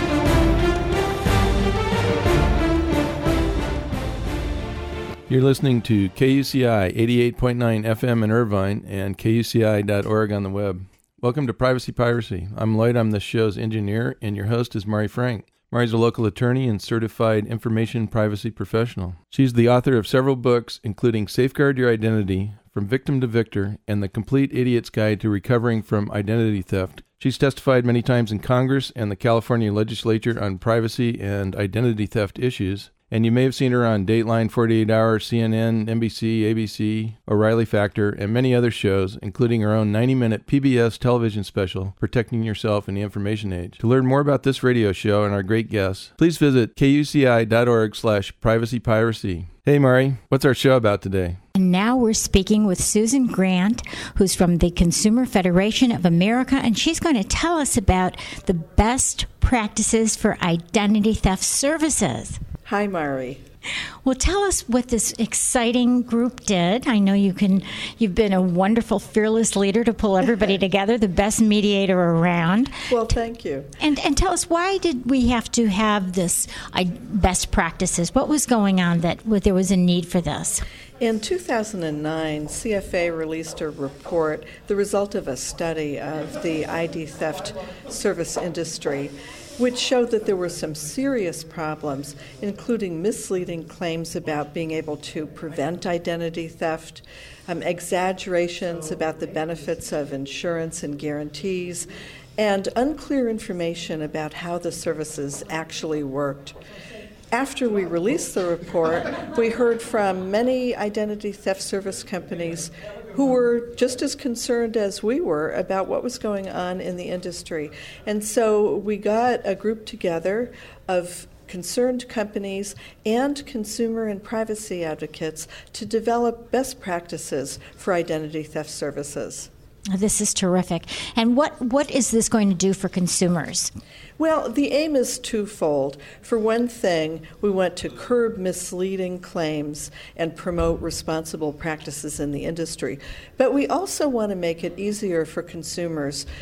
You're listening to KUCI 88.9 FM in Irvine and KUCI.org on the web. Welcome to Privacy Piracy. I'm Lloyd, I'm the show's engineer, and your host is Mari Frank. Mari's a local attorney and certified information privacy professional. She's the author of several books, including Safeguard Your Identity, From Victim to Victor, and The Complete Idiot's Guide to Recovering from Identity Theft. She's testified many times in Congress and the California legislature on privacy and identity theft issues. And you may have seen her on Dateline, 48 Hour, CNN, NBC, ABC, O'Reilly Factor, and many other shows, including her own 90 minute PBS television special, Protecting Yourself in the Information Age. To learn more about this radio show and our great guests, please visit kuci.org slash privacypiracy. Hey, Mari, what's our show about today? And now we're speaking with Susan Grant, who's from the Consumer Federation of America, and she's going to tell us about the best practices for identity theft services. Hi, Mari. Well, tell us what this exciting group did. I know you can. You've been a wonderful, fearless leader to pull everybody together, the best mediator around. Well, thank you. And and tell us why did we have to have this uh, best practices? What was going on that there was a need for this? In 2009, CFA released a report, the result of a study of the ID theft service industry which showed that there were some serious problems, including misleading claims about being able to prevent identity theft, um, exaggerations about the benefits of insurance and guarantees, and unclear information about how the services actually worked. After we released the report, we heard from many identity theft service companies who were just as concerned as we were about what was going on in the industry. And so we got a group together of concerned companies and consumer and privacy advocates to develop best practices for identity theft services. This is terrific. And what, what is this going to do for consumers? Well, the aim is twofold. For one thing, we want to curb misleading claims and promote responsible practices in the industry. But we also want to make it easier for consumers